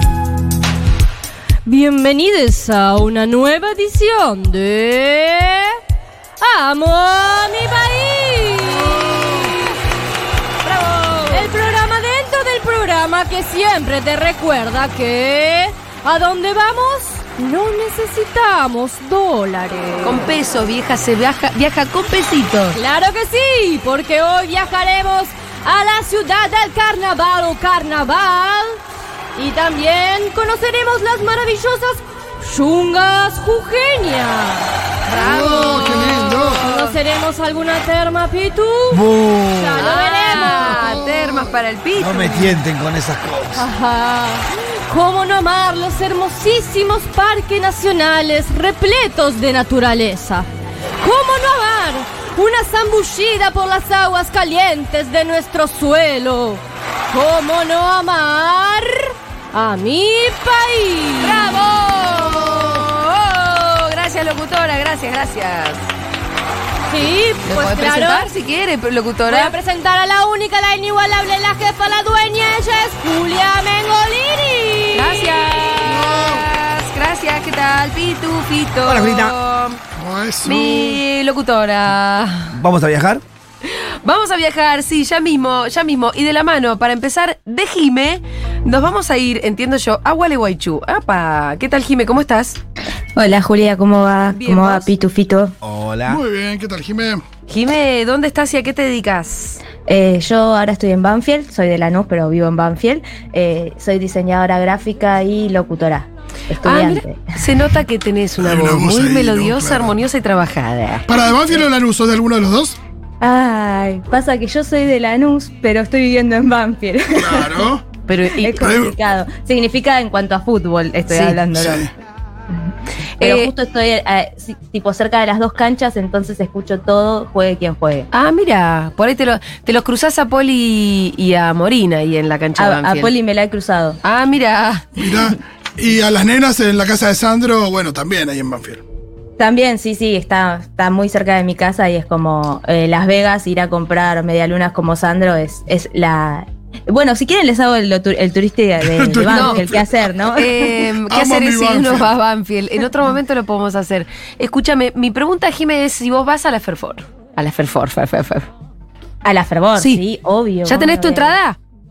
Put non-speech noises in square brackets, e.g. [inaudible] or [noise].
Bienvenidos a una nueva edición de Amo a mi país. El programa dentro del programa que siempre te recuerda que a dónde vamos no necesitamos dólares. Con peso, vieja, se viaja, viaja con pesitos. Claro que sí, porque hoy viajaremos a la ciudad del carnaval o carnaval y también conoceremos las maravillosas chungas jujeñas. ¡Bravo! Oh, ¡Qué lindo! Conoceremos alguna terma pitu. Ya lo Ah, veremos. termas para el piso. No me tienten con esas cosas. Ajá. ¿Cómo no amar los hermosísimos parques nacionales repletos de naturaleza? ¿Cómo no amar una zambullida por las aguas calientes de nuestro suelo? ¿Cómo no amar a mi país? ¡Bravo! Oh, gracias, locutora, gracias, gracias. Sí, ¿Me pues podés claro. presentar si quiere, Voy a locutora? presentar a la única, la inigualable, la jefa, la dueña. Ella es Julia Mengolini. Gracias. Gracias, ¿qué tal? Pitu, Fito. Hola, Julita. Mi locutora. ¿Vamos a viajar? Vamos a viajar, sí, ya mismo, ya mismo. Y de la mano, para empezar, de Jime, nos vamos a ir, entiendo yo, a Gualeguaychú. ¡Apa! ¿Qué tal, Jime? ¿Cómo estás? Hola Julia, ¿cómo va? Bien, ¿Cómo va ¿vos? Pitufito? Hola. Muy bien, ¿qué tal, Jimé? Jime, ¿dónde estás y a qué te dedicas? Eh, yo ahora estoy en Banfield, soy de Lanús, pero vivo en Banfield. Eh, soy diseñadora gráfica y locutora, estudiante. Ah, mira, se nota que tenés una Hay una voz voz muy ahí, ¿no? melodiosa, Claro. armoniosa y trabajada. ¿Para de Banfield o Lanús? ¿Sos de alguno de los dos? Ay, pasa que yo soy de Lanús, pero estoy viviendo en Banfield. [laughs] Claro. Pero y- es complicado. Significa en cuanto a fútbol estoy Sí, hablando. ¿no? [laughs] Sí. Pero Eh, justo estoy eh, sí, tipo cerca de las dos canchas, entonces escucho todo, juegue quien juegue. Ah, mira, por ahí te, lo, te los cruzás a Poli y a Morina ahí en la cancha de A, a Banfield. Poli me la he cruzado. Ah, [laughs] mira. Mirá. Y a las nenas en la casa de Sandro, bueno, también ahí en Banfield. También, sí, sí, está, está muy cerca de mi casa y es como eh, Las Vegas, ir a comprar medialunas como Sandro es, es la... Bueno, si quieren les hago el, lo tu- el turista de, [laughs] de turista. Banfield, qué hacer, ¿no? Eh, ¿Qué Amo hacer mi si uno Banfield. va a Banfield? En otro momento lo podemos hacer. Escúchame, mi pregunta, Jimé, es si vos vas a la Ferfor. A la Ferfor, fer, fer, fer. A la fervor, Sí. sí, obvio. ¿Ya tenés obvio, tu obvio. entrada?